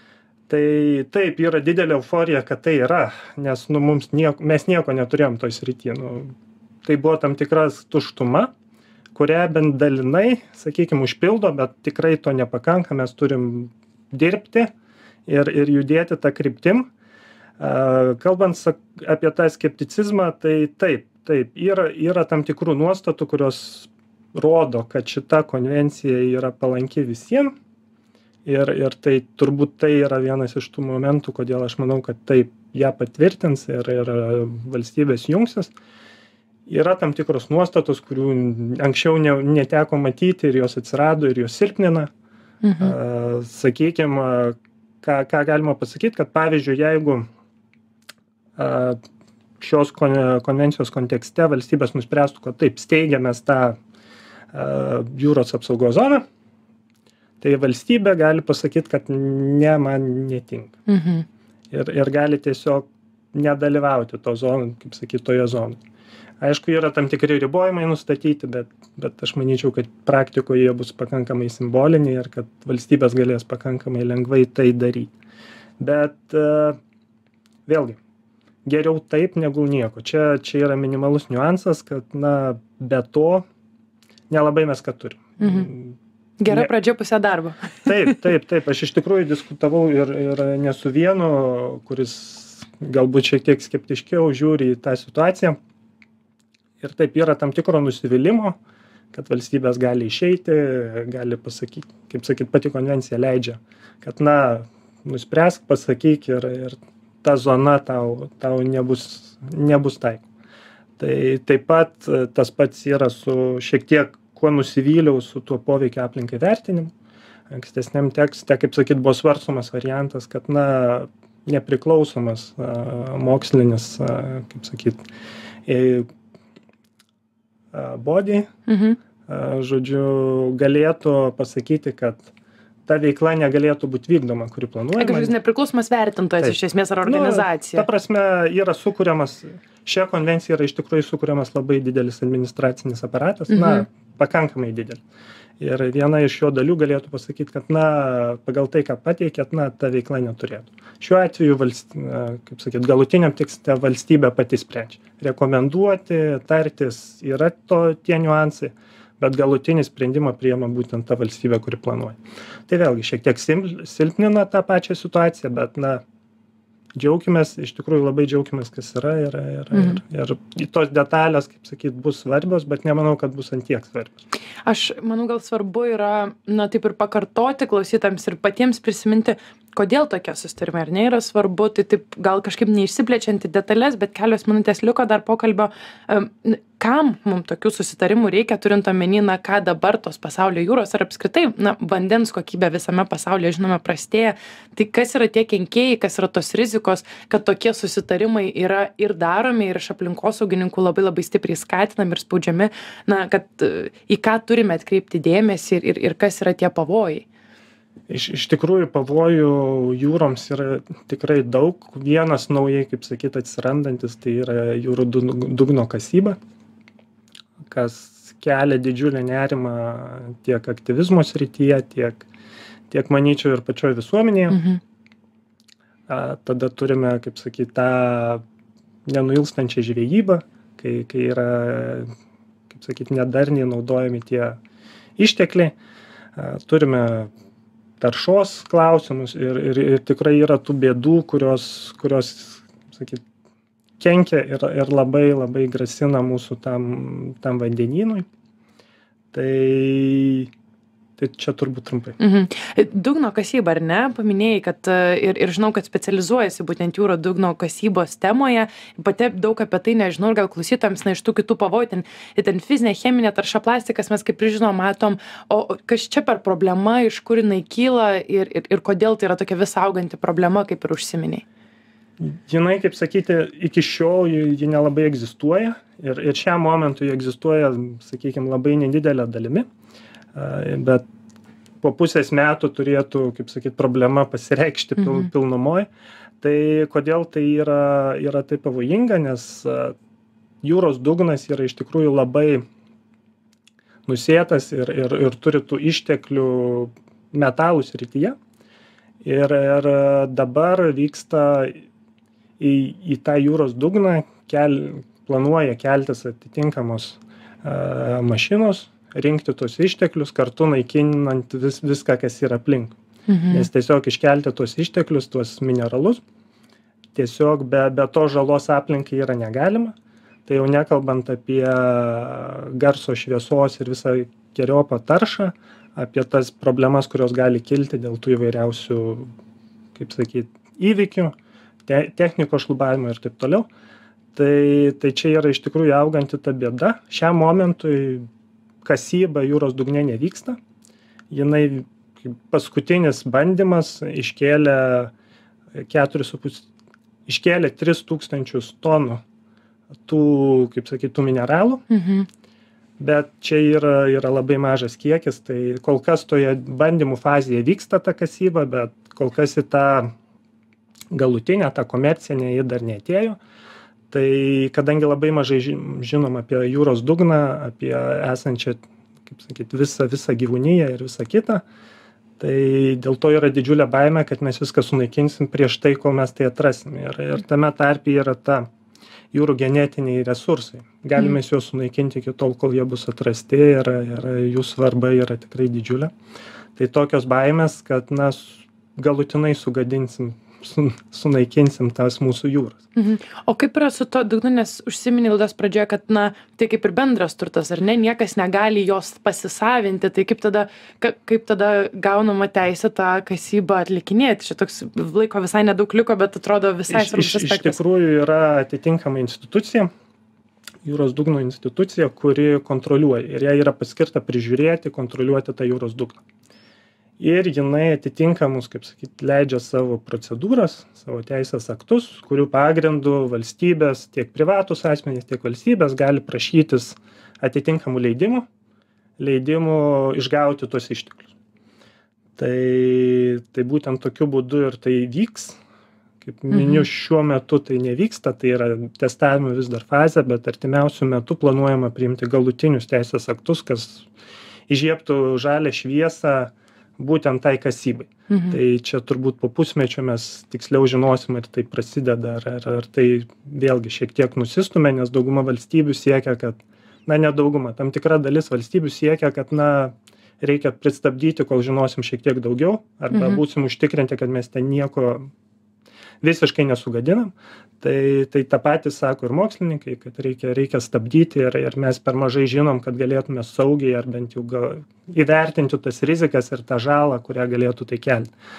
tai taip yra didelė euforija kad tai yra nes nu mums niek mes nieko neturėjom toj srity nu. Tai buvo tam tikras tuštuma kurią bent dalinai sakykim užpildo bet tikrai to nepakanka mes turim dirbti ir ir judėti ta kryptim. A kalbant apie tą skepticizmą tai taip taip yra yra tam tikrų nuostatų kurios rodo kad šita konvencija yra palanki visiem. Ir ir tai turbūt tai yra vienas iš tų momentų kodėl aš manau kad taip ją patvirtins ir ir valstybės jungsis. Yra tam tikros nuostatos kurių anksčiau ne neteko matyti ir jos atsirado ir jos silpnina. Mhm. a sakykim ką ką galima pasakyt kad pavyzdžiui jeigu a šios kon konvencijos kontekste valstybės nuspręstų kad taip steigiam mes tą jūros apsaugos zoną, tai valstybė gali pasakyti, kad ne, man netinka. Mhm. Ir, ir gali tiesiog nedalyvauti to zonų, kaip sakyti, toje zonoje. Aišku, yra tam tikri ribojimai nustatyti, bet, bet aš manyčiau, kad praktikoje jie bus pakankamai simboliniai ir kad valstybės galės pakankamai lengvai tai daryti. Bet vėlgi, geriau taip negu nieko. Čia, čia yra minimalus niuansas, kad na, be to nelabai mes ką turim. Mhm. Gera ne... pradžia pusė darbo. taip, taip, taip. Aš iš tikrųjų diskutavau ir, ir ne su vienu, kuris galbūt šiek tiek skeptiškiau žiūri į tą situaciją. Ir taip yra tam tikro nusivylimų, kad valstybės gali išeiti, gali pasakyti, kaip sakyt, pati konvencija leidžia, kad, na, nuspręsk, pasakyk ir, ir ta zona tau, tau nebus, nebus taikoma tai taip pat e, tas pats yra su šiek tiek kuo nusivyliau su tuo poveikio aplinkai vertinimu ankstesniam tekste kaip sakyt buvo svarstomas variantas kad na nepriklausomas a, mokslinis a, kaip sakyt body, mhm. a, žodžiu, galėtų pasakyti, kad ta veikla negalėtų būti vykdoma, kuri planuojama. Kažkoks nepriklausomas vertintojas iš esmės ar organizacija. Nu, ta prasme, yra sukūriamas, šia konvencija yra iš tikrųjų sukūriamas labai didelis administracinis aparatas, mhm. na, pakankamai didelis. Ir viena iš jo dalių galėtų pasakyti, kad, na, pagal tai, ką pateikėt, na, ta veikla neturėtų. Šiuo atveju, valst, kaip sakyt, galutiniam tikste valstybė pati sprendžia. Rekomenduoti, tartis yra to tie niuansai bet galutinį sprendimą priima būtent ta valstybė kuri planuoja tai vėlgi šiek tiek silpnina tą pačią situaciją bet na džiaukimės iš tikrųjų labai džiaukimės kas yra ir ir Mhm. ir ir tos detalės kaip sakyt bus svarbios bet nemanau kad bus ant tiek svarbios aš manau gal svarbu yra na taip ir pakartoti klausytojams ir patiems prisiminti kodėl tokie susitarimai ar ne yra svarbu tai taip gal kažkaip neišsiplečiant į detales bet kelios minutės liko dar pokalbio. Kam mum tokių susitarimų reikia turint omeny na ką dabar tos pasaulio jūros ar apskritai na vandens kokybė visame pasaulyje žinome prastėja. Tai kas yra tie kenkėjai kas yra tos rizikos kad tokie susitarimai yra ir daromi ir iš aplinkosaugininkų labai labai stipriai skatinami ir spaudžiami na kad e, į ką turime atkreipti dėmesį ir ir ir kas yra tie pavojai iš iš tikrųjų pavojų jūroms yra tikrai daug vienas naujai kaip sakyt atsirandantis tai yra jūrų dun dugno kasyba kas kelia didžiulį nerimą tiek aktyvizmo srityje tiek tiek manyčiau ir pačioj visuomenėje mhm. a tada turime kaip sakyt tą nenuilstančią žvejybą kai kai yra kaip sakyt nedarniai naudojami tie ištekliai. Turime taršos klausimus ir, ir, ir tikrai yra tų bėdų, kurios, kurios sakyt, kenkia ir, ir labai labai grasina mūsų tam, tam vandenynui. Tai Tai čia turbūt trumpai. Mhm. Dugno kasyba, ar ne? Paminėjai, kad e, ir, ir žinau, kad specializuojasi būtent jūro dugno kasybos temoje. Pati daug apie tai nežinau gal klausytams, na, iš tų kitų pavojų, ten, ten fizinė, cheminė tarša plastikas, mes kaip ir žinom, matom, o kas čia per problema, iš kur jinai kyla ir, ir, ir kodėl tai yra tokia vis auganti problema, kaip ir užsiminiai. Jinai, kaip sakyti, iki šiol ji nelabai egzistuoja ir, ir šiam momentui egzistuoja, sakykime, labai nedidelė dalimi bet po pusės metų turėtų, kaip sakyt, problema pasireikšti pil, mhm. pilnumoj. Tai kodėl tai yra, yra taip pavojinga, nes jūros dugnas yra iš tikrųjų labai nusėtas ir, ir, ir turi tų išteklių metalų srityje. Ir, ir dabar vyksta į, į tą jūros dugną, kel, planuoja keltis atitinkamos uh, mašinos, rinkti tuos išteklius kartu naikinant vis, viską, kas yra aplink. Mhm. Nes tiesiog iškelti tuos išteklius, tuos mineralus, tiesiog be, be to žalos aplinkai yra negalima. Tai jau nekalbant apie garso šviesos ir visą geriopą taršą, apie tas problemas, kurios gali kilti dėl tų įvairiausių, kaip sakyti, įvykių, te, technikos šlubavimo ir taip toliau. Tai, tai čia yra iš tikrųjų auganti ta bėda. Šiam momentui kasyba jūros dugne nevyksta. Jinai paskutinis bandymas iškėlė 4,5, iškėlė 3000 tonų tų, kaip sakytų, mineralų. Mhm. Bet čia yra, yra labai mažas kiekis, tai kol kas toje bandymų fazėje vyksta ta kasyba, bet kol kas į tą galutinę, tą komercinę jį dar netėjo. Tai kadangi labai mažai žinom apie jūros dugną, apie esančią, kaip sakyt, visą, visą gyvūniją ir visą kitą, tai dėl to yra didžiulė baime, kad mes viską sunaikinsim prieš tai, kol mes tai atrasim. Ir, ir tame tarpyje yra ta jūrų genetiniai resursai. Galime mm. juos sunaikinti iki tol, kol jie bus atrasti ir, ir jų svarba yra tikrai didžiulė. Tai tokios baimės, kad mes galutinai sugadinsim sun, sunaikinsim tas mūsų jūras. Mhm. O kaip yra su to dugnu, nes užsiminė laidos pradžioje, kad, na, tai kaip ir bendras turtas, ar ne, niekas negali jos pasisavinti, tai kaip tada, ka, kaip tada gaunama teisė tą kasybą atlikinėti. Čia toks laiko visai nedaug liko, bet atrodo visai svarbus aspektas. Iš tikrųjų yra atitinkama institucija, jūros dugno institucija, kuri kontroliuoja ir jai yra paskirta prižiūrėti, kontroliuoti tą jūros dugną ir jinai atitinkamus kaip sakyt leidžia savo procedūras savo teisės aktus kurių pagrindu valstybės tiek privatūs asmenys tiek valstybės gali prašytis atitinkamų leidimų leidimų išgauti tuos išteklius tai tai būtent tokiu būdu ir tai vyks kaip miniu mhm. šiuo metu tai nevyksta tai yra testavimo vis dar fazė bet artimiausiu metu planuojama priimti galutinius teisės aktus kas įžiebtų žalią šviesą būtent tai kasybai. Mhm. Tai čia turbūt po pusmečio mes tiksliau žinosim, ar tai prasideda, ar, ar, ar tai vėlgi šiek tiek nusistumė, nes dauguma valstybių siekia, kad, na, ne dauguma, tam tikra dalis valstybių siekia, kad, na, reikia pristabdyti, kol žinosim šiek tiek daugiau, arba mhm. būsim užtikrinti, kad mes ten nieko visiškai nesugadinam. Tai tai tą patį sako ir mokslininkai kad reikia reikia stabdyti ir ir mes per mažai žinom kad galėtume saugiai ar bent jau gal įvertinti tas rizikas ir tą žalą kurią galėtų tai kelti.